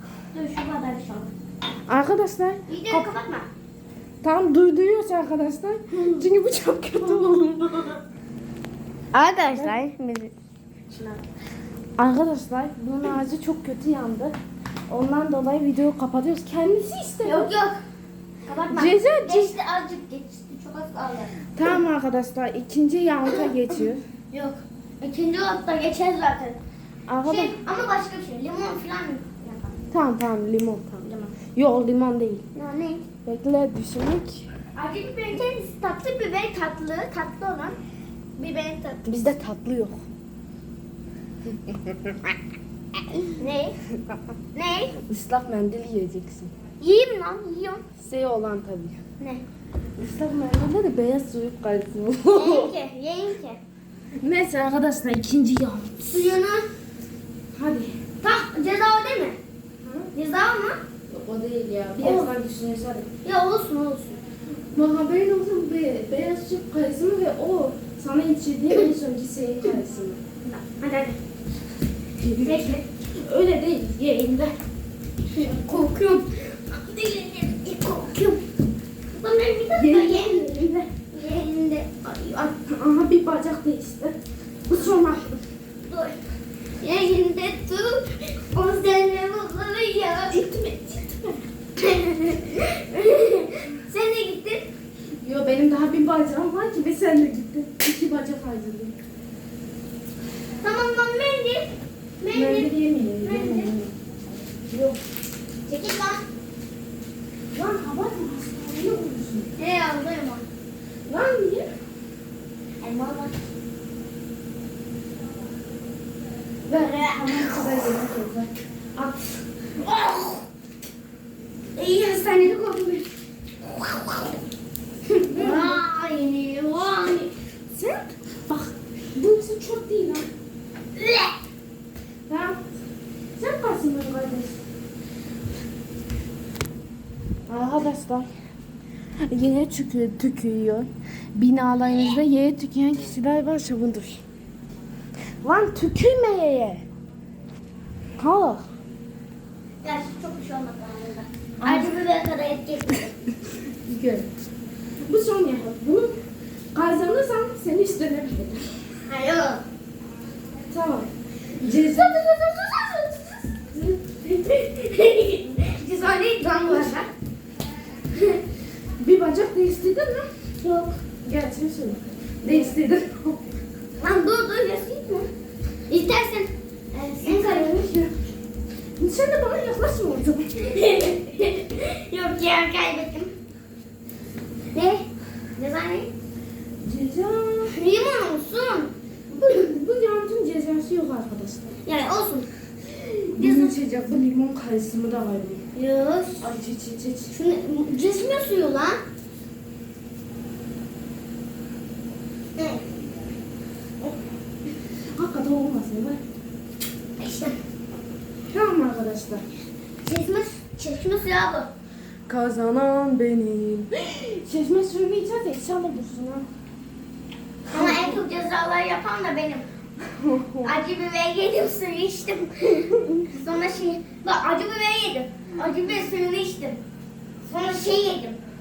Dur şu kadar şu an. Arkadaşlar Videoyu kap- kapatma. Tam duyduruyoruz arkadaşlar. Çünkü bu çok kötü oldu. Arkadaşlar. Arkadaşlar bunun ağacı çok kötü yandı. Ondan dolayı videoyu kapatıyoruz. Kendisi istedi. Yok yok. Kapatma. Ceza, ce- Geçti azıcık geçti. Çok az kaldı. Tamam arkadaşlar ikinci yanıta geçiyor. Yok. İkinci hatta geçer zaten. Arkadaş Şey ama başka bir şey. Limon falan yapalım. tamam tamam limon tamam. Limon. Yok limon değil. Ya ne? Bekle düşünmek. Acı biberin kendisi tatlı biber tatlı. Tatlı olan biberin tatlı. Bizde tatlı yok. Ne? ne? Islak mendil yiyeceksin. Yiyeyim lan. Yiyorum. Şey olan tabii. Ne? Islak mendilde de beyaz suyu kaysın. Yiyin ki. Yiyin ki. Neyse arkadaşlar ikinci yanıt. Suyunu. Hadi. Tam ceza değil mi? Ceza mı? O değil ya. Bir Birazdan düşünürüz hadi. Ya olsun olsun. Bak haberin olsun be, beyaz süt kayısını ve o sana içirdiği en sonki şeyin kayısını. Hadi hadi. Bekle. Öyle değil, yerinde. Korkuyorum. Korkuyorum. Bana bir dakika yerinde. Yerinde. Ay, ay, Aha bir bacak değişti. Bu son hakkı. dur. Yerinde dur. O seni bulur ya. Gitme, gitme. Sen de gittin. Yo benim daha bir bacağım var ki ve sen de gittin. İki bacak harcadım. Tamam lan mendil. Mendil. de yemeyelim. yemeyelim. Yok. Çekil lan. Lan abartma hastaneye olursun. Ne yazdayım o? Lan niye? Elma var. Ver. Aman kadar yemek yok. At. Oh! İyi hastanede korktum. Vay vay. Sen bak bu bizim çok değil lan. Tamam. Sen kalsın benim kardeş. Arkadaşlar yere tükürüyor, tükürüyor. Binalarınızda yere tüküren kişiler varsa budur. Lan tükürme yere. Kalk. Gerçi çok bir şey olmadı aslında. Acı biber kadar etki etmedi. Gör. Bu son yapalım. Bunu kazanırsan seni üstlenebilirim. Hayır. Tamam. Ceza. Ceza Değiştirdin mi? Yok. Gerçeği söyle. Değiştirdin. Lan dur dur yazayım mı? İstersen. En kararmış ya. Sen de bana yaklaşma o zaman. Yok ya kaybettim. Ne? Ceza ne? Ceza. Limon olsun. Bu, bu yancın cezası yok arkadaşlar. Yani olsun. Bizim içecek bu limon karışımı da var. Yok. Ay çiç çiç çiç. Şunu cisme suyu lan. Ne? Hakikaten olmasın bak. İşte Tamam arkadaşlar. çeşme, çeşme suyu bu. Kazanan benim. Çeşme suyunu içerse inşallah olursun ha. Ama en çok cezalar yapan da benim. Acı biber yedim, suyu içtim. Sonra şey, bak acı biber yedim. Acı biber suyunu içtim. Sonra şey yedim.